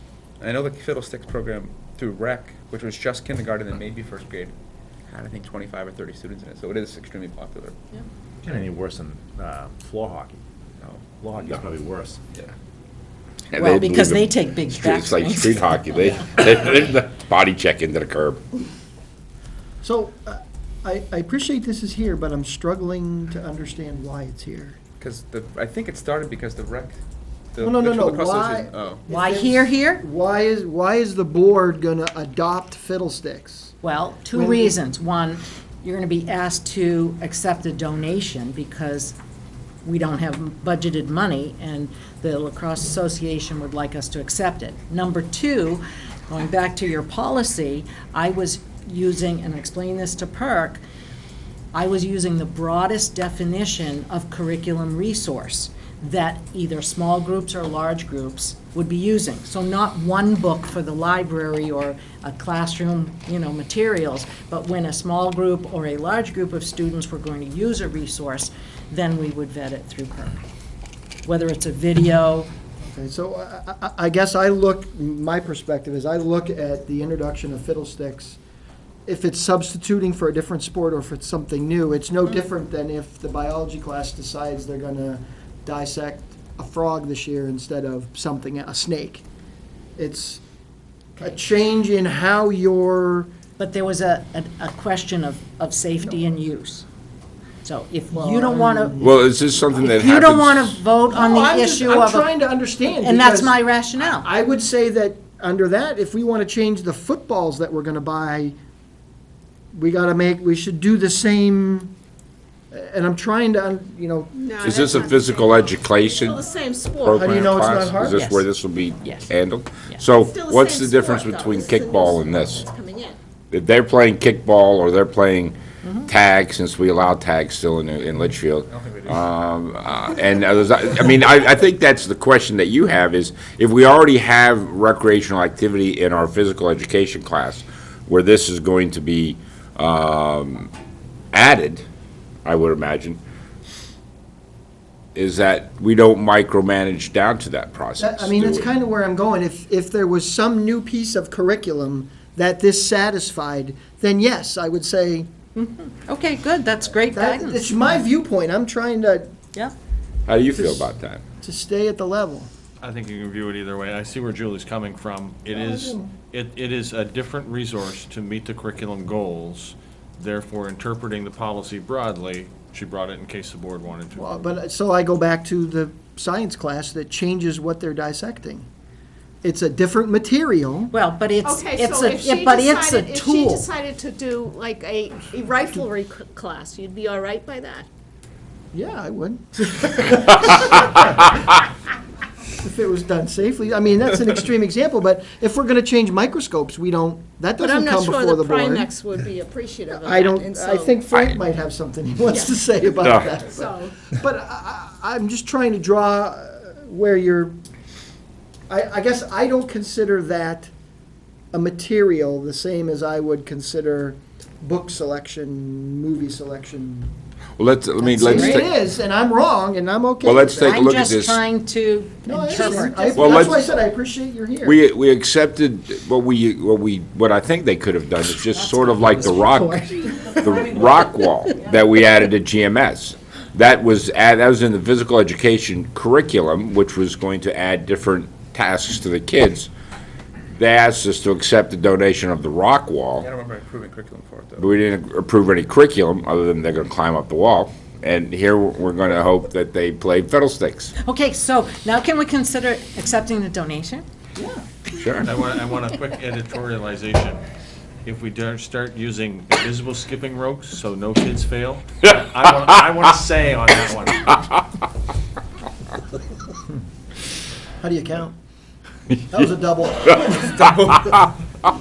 I know the fiddlesticks program through rec, which was just kindergarten and maybe first grade, had I think twenty-five or thirty students in it, so it is extremely popular. Yeah. Getting any worse than uh, floor hockey. No. Floor hockey's probably worse. Yeah. And Well, they because leave they take them- big street- It's like backswings. street hockey, they, they, they body check into the curb. So, uh, I, I appreciate this is here, but I'm struggling to understand why it's here. Because the, I think it started because the rec. the- No, no, the no, no, lacrosse why? association- Oh. Why If here, it's- here? Why is, why is the board gonna adopt fiddlesticks? Well, two When- reasons. One, you're going to be asked to accept a donation because we don't have budgeted money, and the lacrosse association would like us to accept it. Number two, going back to your policy, I was using, and I explained this to Perk, I was using the broadest definition of curriculum resource that either small groups or large groups would be using. So not one book for the library or a classroom, you know, materials, but when a small group or a large group of students were going to use a resource, then we would vet it through PERC. Whether it's a video, Okay, so I, I- I guess I look, my perspective is I look at the introduction of fiddlesticks. If it's substituting for a different sport or if it's something new, it's no different than if the biology class decides they're gonna dissect a frog this year instead of something, a snake. It's a change in how you're, but there was a, a- a question of, of safety and use. So if you don't want to, Well, is this something that if happens? you don't want to vote on No, Oh, I'm the just- issue of I'm trying a, to understand. and that's because my rationale. I would say that, under that, if we want to change the footballs that we're going to buy, we got to make, we should do the same, and I'm trying to, un- you know, Is this a physical education? Still the same sport. program How do you know it's class? not hard? Is this Yes. where this will be Yes. handled? So Still what's same the difference sport, though. between This is a new kickball and sport this? that's coming in. If they're playing kickball or they're playing Mm-hmm. tag, since we allow tag still in, in Litchfield. um, uh, And others, I I mean, I, I think that's the question that you have is, if we already have recreational activity in our physical education class, where this is going to be um, added, I would imagine, is that we don't micromanage down to that process. that- I mean, do that's we? kind of where I'm going. If, if there was some new piece of curriculum that this satisfied, then yes, I would say, Mm-hmm. Okay, good, that's great that, guidance. it's my viewpoint. I'm trying to, Yeah. How do you feel about that? to stay at the level. I think you can view it either way. I see where Julie's coming from. It is, it, it is a different resource to meet the curriculum goals. Therefore, interpreting the policy broadly, she brought it in case the board wanted to. Well, Uh, but, so I go back to the science class that changes what they're dissecting. It's a different material. Well, but it's, Okay, it's so if a, she but it's a decided, if she tool. decided to do like a a riflery c- class, you'd be all right by that? Yeah, I would. If it was done safely, I mean, that's an extreme example, but if we're gonna change microscopes, we don't, that But doesn't I'm not come sure before the the board. Primex would be appreciative of that. I don't, and I so- think Frank might have something he wants to say about Yeah. that. So, But I, I- I'm just trying to draw uh, where you're, I, I guess I don't consider that a material the same as I would consider book selection, movie selection. Well, let's, let me, let's. It take- is, and I'm wrong, and I'm okay Well, with let's that. take a I'm look at this. just trying to No, I understand. interpret. I- Well, That's why I let's- said I appreciate you're here. We, we accepted what we, what we, what I think they could have done is just sort of like the rock, the rock wall that we added at GMS. That was, add- that was in the physical education curriculum, which was going to add different tasks to the kids. They asked us to accept the donation of the rock I wall, don't remember approving curriculum for it, but though. we didn't approve any curriculum, other than they're gonna climb up the wall. And here, we're gonna hope that they play fiddlesticks. Okay, so now can we consider accepting the donation? Sure. I want, I want a quick editorialization. If we don't start using invisible skipping ropes, so no kids fail, I want, I want to say on that one. How do you count? That was a double. Can